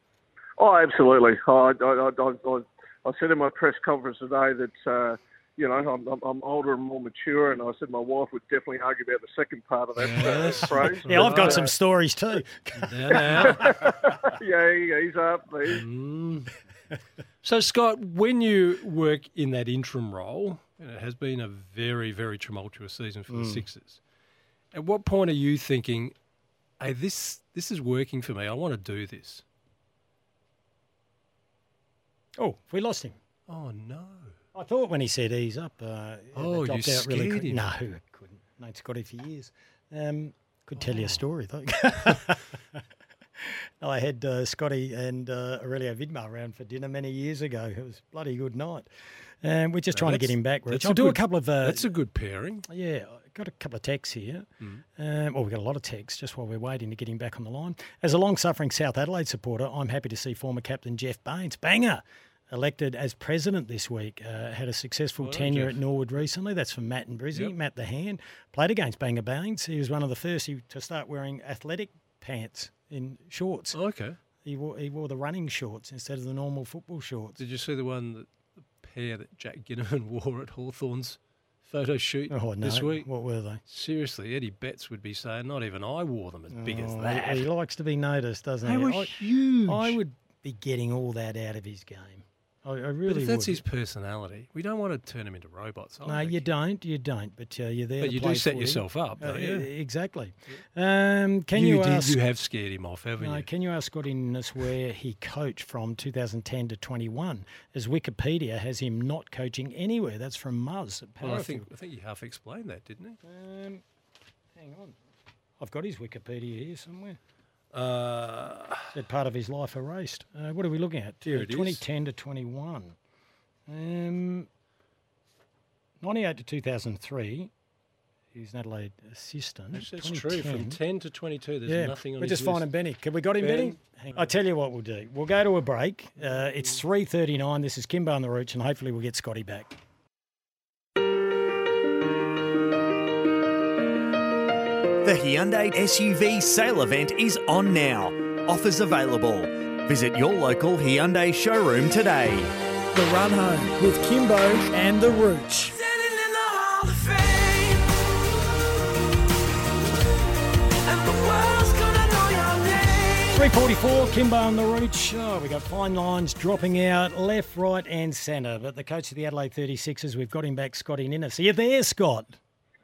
Oh, absolutely. I, I, I, I, I said in my press conference today that. Uh, you know, I'm, I'm, I'm older and more mature, and I said my wife would definitely argue about the second part of that Yes. uh, phrase. Yeah, I've got But, some uh, stories too. There yeah, he's up. He's, Mm. So, Scott, when you work in that interim role, and it has been a very, very tumultuous season for the Sixers. At what point are you thinking, "Hey, this this is working for me. I want to do this." Oh, we lost him. Oh no! I thought when he said ease up, uh, Oh, it you dropped out really quick. him. No, I couldn't. No, it's got it for years. Um, could tell Oh. you a story though. I had uh, Scotty and uh, Aurelio Vidmar around for dinner many years ago. It was a bloody good night. And we're just trying to get him back, Rich. I'll a do a good- couple of. Uh, That's a good pairing. yeah, got a couple of texts here. Mm. Um, well, we've got a lot of texts just while we're waiting to get him back on the line. As a long suffering South Adelaide supporter, I'm happy to see former captain Jeff Baines, banger, elected as president this week. Uh, had a successful Well, tenure at Norwood recently. That's from Matt and Brizzy. Yep. Matt the Hand played against Banger Baines. He was one of the first to start wearing athletic pants in shorts. Oh, okay. He wore, he wore the running shorts instead of the normal football shorts. Did you see the one that the pair that Jack Ginnivan wore at Hawthorn's photo shoot Oh, no. this week? What were they? Seriously, Eddie Betts would be saying, "Not even I wore them as big as Oh, he- that." He likes to be noticed, doesn't They he? were I- huge. I would be getting all that out of his game. I, I really but if that's would. his personality, we don't want to turn him into robots. I no, think. you don't. You don't. But uh, you're there. But you do set yourself up, Uh, you? Exactly. Um, can you, did, ask? you have scared him off, haven't no, you? can you ask Scotty Ninnis where he coached from 2010 to 21? As Wikipedia has him not coaching anywhere. That's from Muzz. at Well, I think I think he half explained that, didn't he? Um, hang on. I've got his Wikipedia here somewhere. Uh, Said part of his life erased. Uh, what are we looking at? Here Uh, it is. 2010 to 21. Um, 98 to 2003. He's an Adelaide assistant. that's, that's true. From ten to twenty-two, there's yeah, nothing on we're just finding Benny. Can we got him, Benny? Ben? Hang. I tell you what we'll do. We'll go to a break. Uh, it's 3.39. This is Kimbo on the Rooch, and hopefully we'll get Scotty back. The Hyundai SUV sale event is on now. Offers available. Visit your local Hyundai showroom today. The Run Home with Kimbo and the Rooch. 344, Kimbo and the Rooch. Oh, we got fine lines dropping out left, right, and centre. But the coach of the Adelaide 36ers, we've got him back, Scotty Ninnis. Are you there, Scott?